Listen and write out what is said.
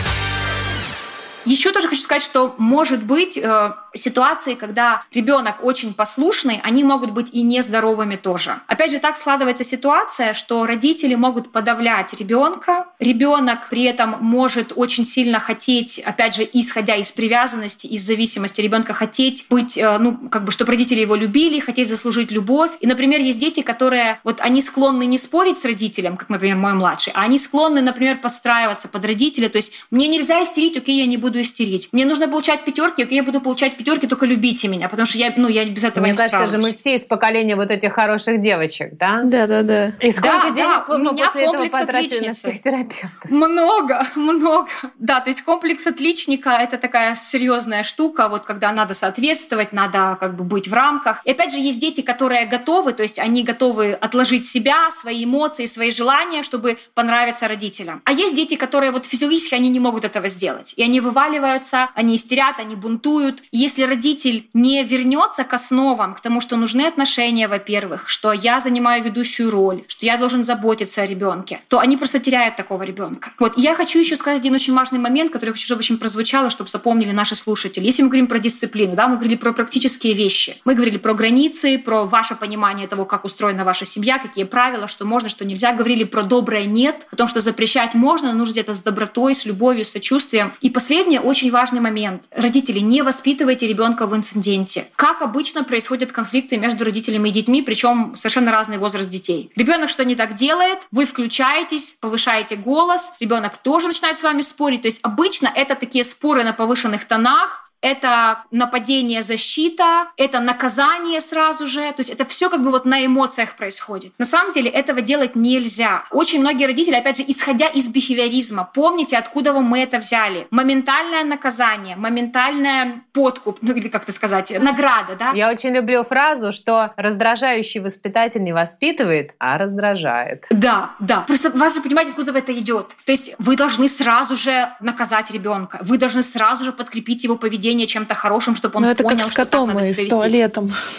Еще тоже хочу сказать, что может быть э, ситуации, когда ребенок очень послушный, они могут быть и нездоровыми тоже. Опять же, так складывается ситуация, что родители могут подавлять ребенка, ребенок при этом может очень сильно хотеть, опять же, исходя из привязанности, из зависимости ребенка, хотеть быть, э, ну, как бы, чтобы родители его любили, хотеть заслужить любовь. И, например, есть дети, которые, вот они склонны не спорить с родителем, как, например, мой младший, а они склонны, например, подстраиваться под родителя. То есть мне нельзя истерить, окей, я не буду истерить. Мне нужно получать пятерки, окей, я буду получать пятерки, только любите меня, потому что я, ну, я без этого Мне не кажется, справлюсь. же мы все из поколения вот этих хороших девочек, да? Да, да, да. И сколько Да, денег да, меня после этого комплекс потратили на психотерапевтов? Много, много. Да, то есть комплекс отличника — это такая серьезная штука, вот когда надо соответствовать, надо как бы быть в рамках. И опять же, есть дети, которые готовы, то есть они готовы отложить себя, свои эмоции, свои желания, чтобы понравиться родителям. А есть дети, которые вот физиологически они не могут этого сделать. И они вываливаются, они истерят, они бунтуют. И если родитель не вернется к основам, к тому, что нужны отношения, во-первых, что я занимаю ведущую роль, что я должен заботиться о ребенке, то они просто теряют такого ребенка. Вот. И я хочу еще сказать один очень важный момент, который я хочу, чтобы очень прозвучало, чтобы запомнили наши слушатели. Если мы говорим про дисциплину, да, мы говорили про практические вещи. Мы говорили про границы, про ваше понимание того, как устроена ваша семья, какие правила, что можно, что нельзя. Говорили про доброе «нет», о том, что запрещать можно, но нужно где-то с добротой, с любовью, с сочувствием. И последнее, очень важный момент. Родители, не воспитывайте ребенка в инциденте. Как обычно происходят конфликты между родителями и детьми, причем совершенно разный возраст детей. Ребенок что не так делает, вы включаетесь, повышаете голос, ребенок тоже начинает с вами спорить. То есть обычно это такие споры на повышенных тонах, это нападение, защита, это наказание сразу же. То есть это все как бы вот на эмоциях происходит. На самом деле этого делать нельзя. Очень многие родители, опять же, исходя из бихевиоризма, помните, откуда мы это взяли. Моментальное наказание, моментальное подкуп, ну или как это сказать, награда, да? Я очень люблю фразу, что раздражающий воспитатель не воспитывает, а раздражает. Да, да. Просто важно понимать, откуда это идет. То есть вы должны сразу же наказать ребенка, вы должны сразу же подкрепить его поведение чем-то хорошим, чтобы он Но это понял, как с что так котом надо и себя с вести. туалетом.